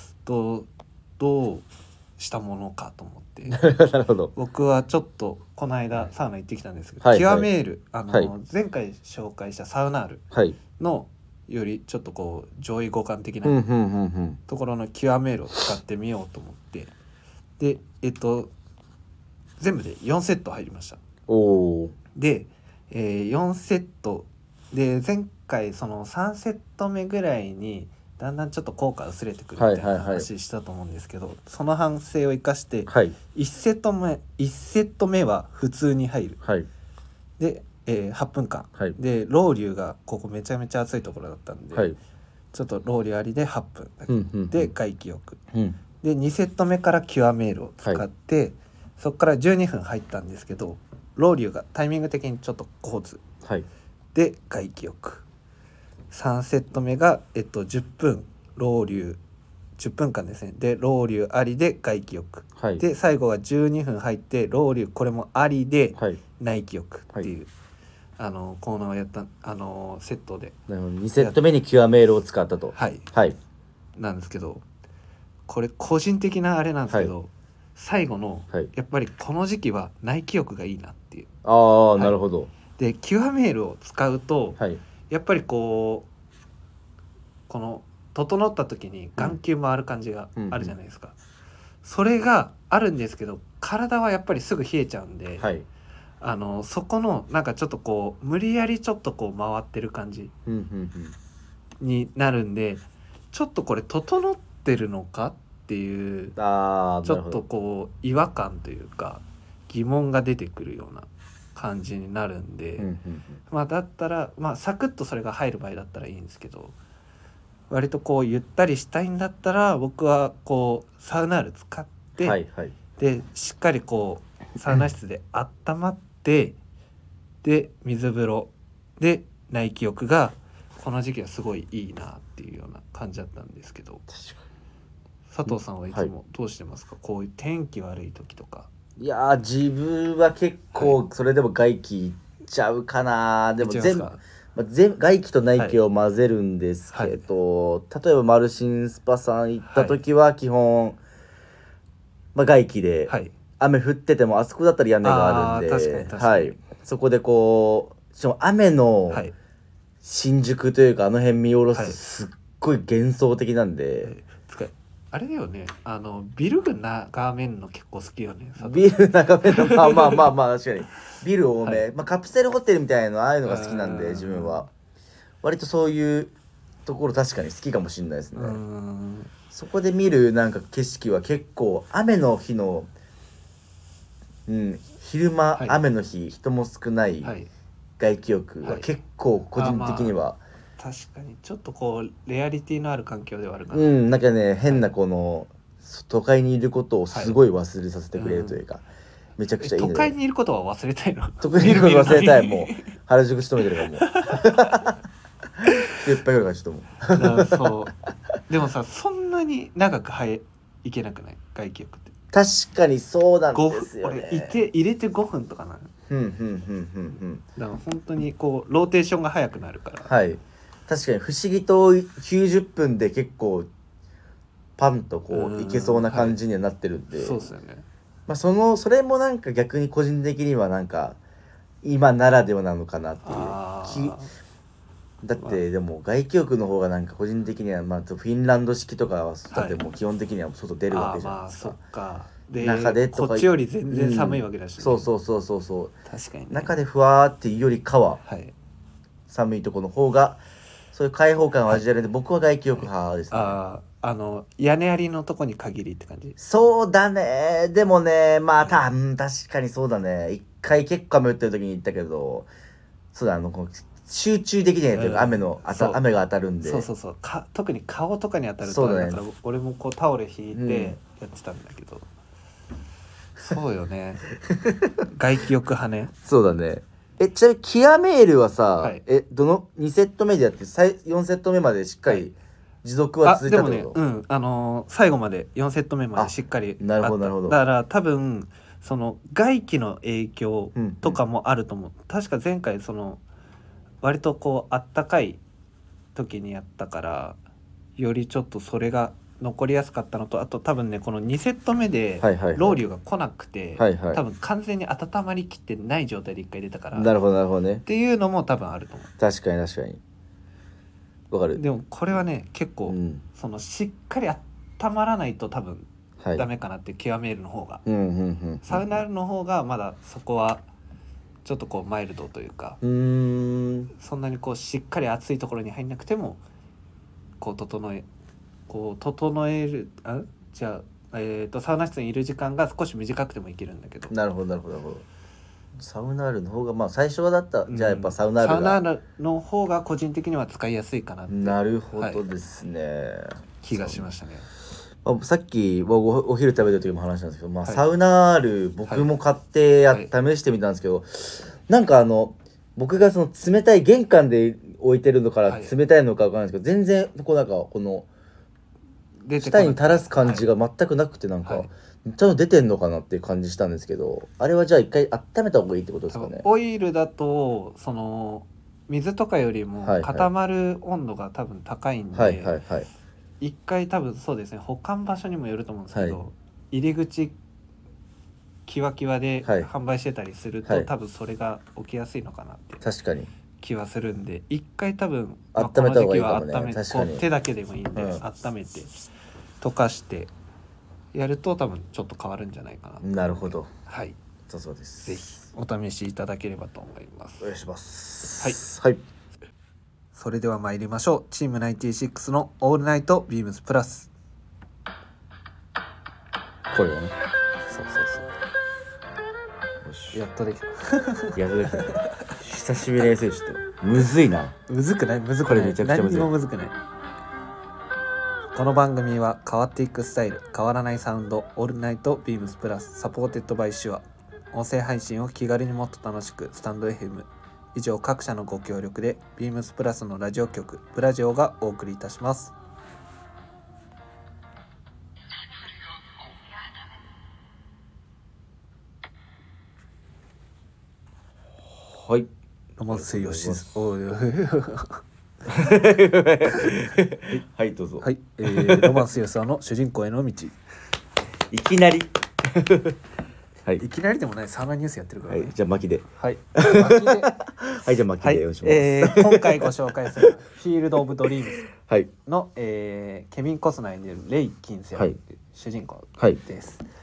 どうどうしたものかと思って なるほど僕はちょっとこの間サウナ行ってきたんですけど、はいキュアメール、あのはい前回紹介したサウナールはいのよりちょっとこう上位互換的うんうなんうんうんところのキュアメールを使ってみようと思ってでえっと全部で4セット入りました。おおで、えー4セットで前回その3セット目ぐらいにだんだんちょっと効果薄れてくるみたいはいなはいはい話したと思うんですけど、その反省を生かしてはい1セット目1セット目は普通に入るはいで、えー8分間はいでロウリュがここめちゃめちゃ暑いところだったんで、はいちょっとロウリュありで8分だけ、うんうんうんで外気浴うんで2セット目からキュアメールを使って、そこから12分入ったんですけどロウリュがタイミング的にちょっとコーツはいで外気浴3セット目が、えっと、10分ロウリュ10分間ですねでロウリュありで外気浴はいで最後が12分入ってロウリュこれもありではい内気浴っていう、あのコーナーをやったあのセットでなるほど2セット目にキュアメールを使ったとはいはいなんですけどこれ個人的なあれなんですけど、最後のはいやっぱりこの時期は内気浴がいいなっていうああなるほどでキュアメールを使うと、はいやっぱりこうこの整った時に眼球回る感じがあるじゃないですか、それがあるんですけど体はやっぱりすぐ冷えちゃうんで、はいあのそこのなんかちょっとこう無理やりちょっとこう回ってる感じうんうんうんになるんでちょっとこれ整ってるのかっていうああちょなるっほとどこう違和感というか疑問が出てくるような感じになるんで。うんうんうんまあ、だったら、まあ、サクッとそれが入る場合だったらいいんですけど割とこうゆったりしたいんだったら僕はこうサウナール使って、はいはいでしっかりこうサウナ室で温まってで水風呂で内気浴がこの時期はすごいいいなっていうような感じだったんですけど確か佐藤さんはいつもどうしてますか、こういう天気悪い時とかにいやー自分は結構それでも外気いっちゃうかなでもいっちゃい全部ますかまあ、全外気と内気を混ぜるんですけど、例えばマルシンスパさん行った時は基本、まあ、外気で、はい雨降っててもあそこだったら屋根があるんであー確かに確かはにい、そこでこうしかも雨のはい新宿というかあの辺見下ろすはいとすっごい幻想的なんで、つかあれだよねあのビル群眺めるの結構好きよね佐藤ビル眺めの まあまあまあまあ確かにビル多め、はいまあ、カプセルホテルみたいなああいうのが好きなんうでん自分は割とそういうところ確かに好きかもしれないですね。うーんそこで見るなんか景色は結構雨の日の、うん、昼間、はい雨の日人も少ないはい外気浴ははい結構個人的には、確かにちょっとこうレアリティのある環境ではあるかな、うんなんかね変なこの、都会にいることをすごい忘れさせてくれるというか、めちゃくえちゃいい都の会でにいることは忘れたいの都会にいること忘れたい見も るう原宿仕留めて るからもう いっぱい来るからちょっともう見ない うんそうでもさそんなに長くはいいけなくない外気浴って確かにそうなん5です分よね俺いて入れて5分とかなのうんうんうんうんうんだから本当にこうローテーションが早くなるから、はい確かに不思議と90分で結構パンとこうんういけそうな感じにはなってるんで、そうですよねまあ、そのそれもなんか逆に個人的にはなんか今ならではなのかなってあいうーきだってでも外気浴の方がなんか個人的には、まあ、フィンランド式とかはだってもう基本的には外出るわけじゃないですか、あーまあそっかで中でとこかっちより全然寒いわけだしね、そうそうそうそうそう確かに、ね、中でふわーっていうよりかははい寒いとこの方がそういう開放感を味わえるんで僕は外気浴派ですね、あああの屋根ありのとこに限りって感じそうだね。でもね、まあ、た、うん確かにそうだね。一回結構雨降ってる時に行ったけど、そうだ、あの、こう集中できないといううんか、雨の、あそうた、雨が当たるんで。そうそうそうか特に顔とかに当たるとそうだあねれから俺もこうタオル引いてやってたんだけど、そうよね 外気浴派ねそうだね。え、ちなみに、キアメールはさ、はいえ、どの、2セット目でやって、最4セット目までしっかはいり持続はあ続いでたもってねこと、うんあのー最後まで4セット目までしっかりあなるほどあったなるほどだから多分その外気の影響うんとかもあると思う、確か前回その割とこうあったかい時にやったからよりちょっとそれが残りやすかったのとあと多分ねこの2セット目ではいはいはいロウリュが来なくて、はいはい多分完全に温まりきってない状態で1回出たからなっるほどなるほどねていうのも多分あると思確かに確かにわかうるでもこれはね結構、うんそのしっかり温まらないと多分はいダメかなっていう極めるの方が、うんうんうんサウナールの方がまだそこはちょっとこうマイルドというかうーんそんなにこうしっかり熱いところに入んなくてもこう整えこう整えるあじゃあ、えー、とサウナ室にいる時間が少し短くてもいけるんだけどなるほどなるほどなるほどサウナールの方がまあ最初はだった、うんじゃあやっぱサウナールサがウナールの方が個人的には使いやすいかなってなるほはいどですね、気がしましたね。まあ、さっきまあごお昼食べた時も話したんですけど、まあはいサウナール僕も買ってや、はい試してみたんですけどなんかあの僕がその冷たい玄関で置いてるのからはい冷たいのか分かんないですけど、全然こうなんかこの出てこ舌なに垂らす感じが全くなくてなんか、はいちゃんと出てんのかなっていう感じしたんですけどあれはじゃあ一回温めた方がいいってことですかねオイルだとその水とかよりもはいはい固まる温度が多分高いんで、はいはいはい一回多分そうですね保管場所にもよると思うんですけど、は入り口キワキワではい販売してたりすると、はい多分それが起きやすいのかなって確かに気はするんで一回多分、温めた方がいいかもねこの時期は温め確かにこう手だけでもいいんで、うん温めて溶かしてやると多分ちょっと変わるんじゃないかな、なるほどはいそうそうですぜひお試しいただければと思いますお願いしますはい、はい、それでは参りましょうチーム96の「オールナイトビームスプラスこれだねそうそうそうよ」しやっとできたやるだけだ久しぶりですよちょっとむずいなむずくないむずくこないれめちゃくちゃむずい何にもむずくないこの番組は変わっていくスタイル変わらないサウンドオールナイトビームスプラスサポーテッドバイシュア音声配信を気軽にもっと楽しくスタンド FM 以上各社のご協力でビームスプラスのラジオ局ブラジオがお送りいたしますはいロマンス水曜シーズンおーはいどうぞ、はい、え ー、ロマンス吉さんの主人公への道い、きなり はいいきなりでもないサウナニュースやってるからはねいじゃあ巻きではい、巻きではいじゃあ巻きはいでお願いします、えー今回ご紹介する「フィールド・オブ・ドリームズはいの」えーケビン・コスナー演じるレイ・キンセル、はい主人公はいです。